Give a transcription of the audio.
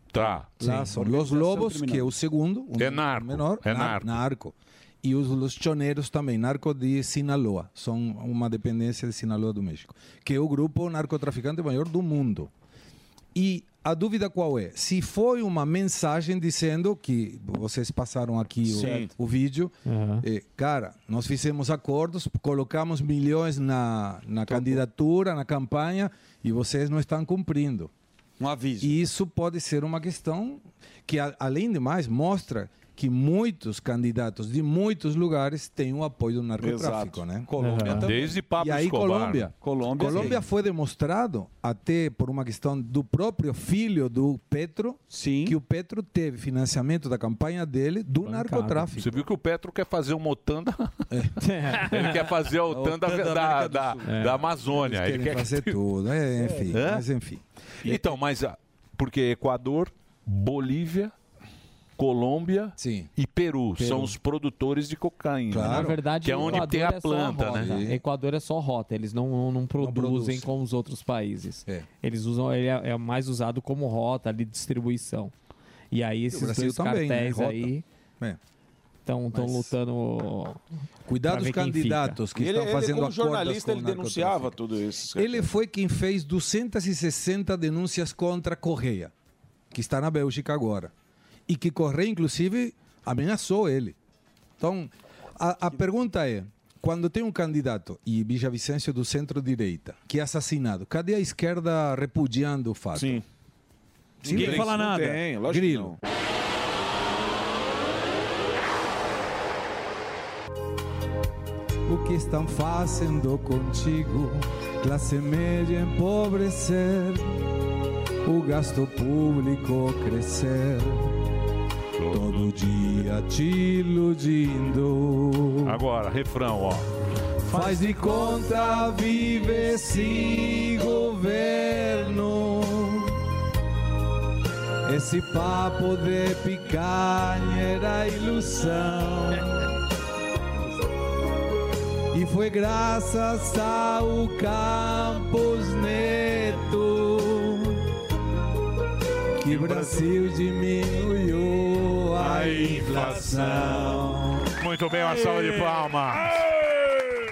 Tá. Lá são os lobos, que é o segundo, o É narco, menor, é nar- narco. E os los choneiros também, narco de Sinaloa, são uma dependência de Sinaloa do México, que é o grupo narcotraficante maior do mundo. E a dúvida qual é? Se foi uma mensagem dizendo que vocês passaram aqui Sim. o, o vídeo, eh, cara, nós fizemos acordos, colocamos milhões na, na candidatura, na campanha, e vocês não estão cumprindo. Um aviso. E isso pode ser uma questão que, a- além de mais, mostra que muitos candidatos de muitos lugares têm o apoio do narcotráfico, Exato. né? Colômbia Uhum. também. Desde Pablo E aí Escobar. Colômbia. Colômbia, Colômbia sim. foi demonstrado até por uma questão do próprio filho do Petro, que o Petro teve financiamento da campanha dele do narcotráfico. É. Você viu que o Petro quer fazer uma otanda? Ele quer fazer a otanda, Otanda da, América do da, Sul. É. da Amazônia. Eles Ele quer querem fazer tudo, é, enfim, Hã? mas enfim. Então, mas ah, porque Equador, Bolívia, Colômbia e Peru, Peru. são os produtores de cocaína. Na verdade, que é onde Equador tem a é só planta, rota. né? Equador é só rota, eles não, não, não produzem produz. com os outros países. Eles usam, ele é, é mais usado como rota de distribuição. E aí esses Brasil dois também, cartéis né? Rota. aí estão Mas- lutando. Cuidado pra os ver quem candidatos fica. que é, estão fazendo como acordos jornalista, com ele o denunciava tudo isso. Ele foi quem fez 260 denúncias contra Correia, que está na Bélgica agora. E que Correia, inclusive, ameaçou ele. Então, a, a pergunta é: quando tem um candidato, e Vicencio do centro-direita, que é assassinado, cadê a esquerda repudiando o fato? Sim. Ninguém fala Não nada. tem, lógico que Grilo. O que estão fazendo contigo? Classe média é empobrecer, o gasto público crescer, todo dia te iludindo. Agora, refrão, ó. Faz de conta, vive esse governo. Esse papo de picanha era ilusão. E foi graças ao Campos Neto que o Brasil diminuiu a inflação. Muito bem, uma salva de palmas.